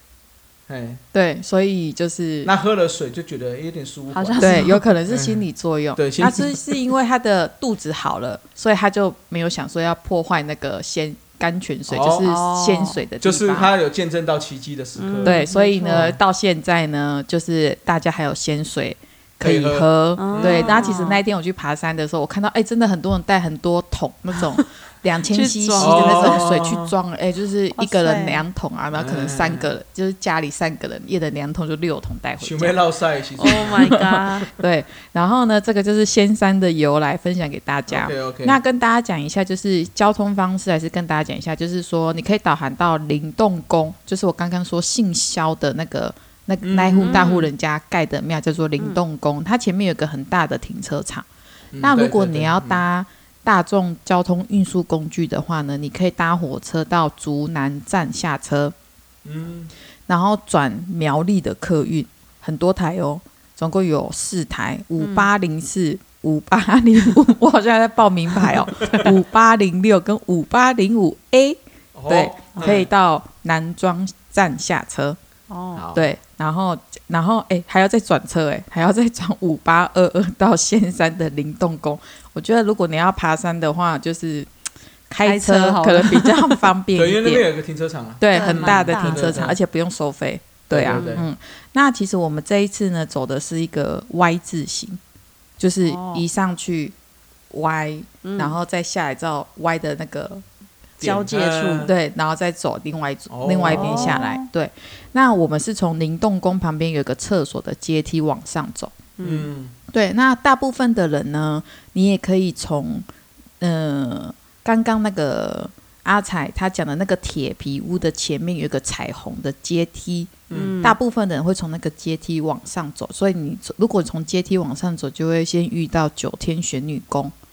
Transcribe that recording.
嗯哎，对，所以就是那喝了水就觉得有点舒好缓，像对，是有可能是心理作用。对心他理是是因为他的肚子好了，所以他就没有想说要破坏那个鲜甘泉水，哦就是鲜水的地就方。是他有见证到奇迹的时刻，嗯对，所以呢，没错到现在呢，就是大家还有鲜水。可以可以喝，嗯对。那其实那一天我去爬山的时候，我看到哎、真的很多人带很多桶那 种两千去 CC 的装那哦种水去装，哎、就是一个哇塞人两桶啊，然后可能三个人，就是家里三个人，一人两桶就六桶带嗯回熊家妹。落赛其实哦 Oh my god！对，然后呢，这个就是仙山的由来，分享给大家。 OK OK，那跟大家讲一下，就是交通方式，还是跟大家讲一下，就是说你可以导航到灵洞宫，就是我刚刚说姓萧的那个那嗯那一户大户人家盖的庙，叫做灵洞宫，它前面有一个很大的停车场。嗯那如对果对你对要嗯搭大众交通运输工具的话呢，你可以搭火车到竹南站下车，嗯然后转苗栗的客运，很多台哦，总共有四台，五八零四、五八零五， 我好像还在报名牌哦，五八零六跟五八零五 A，哦对，嗯可以到南庄站下车，哦，好，对，然后然后哎、还要再转车哎、还要再转五八二二到仙山的灵动宫，我觉得如果你要爬山的话，就是。开开车车好可能比较方便 对，因为一那点。边有一个停车场啊，对，对很蛮大的大停的车对场，对而且不用收费。对啊，对对嗯，那其实我们这一次呢，走的是一个 Y 字形，就是哦一上去 Y，、嗯然后再下来到 Y 的那个交界处嗯对，然后再走另外一组、哦另外一边下来。对，那我们是从灵动宫旁边有一个厕所的阶梯往上走。嗯，嗯，对，那大部分的人呢，你也可以从，呃，刚刚那个阿彩他讲的那个铁皮屋的前面有一个彩虹的阶梯，嗯大部分的人会从那个阶梯往上走，所以你如果从阶梯往上走，就会先遇到九天玄女宫，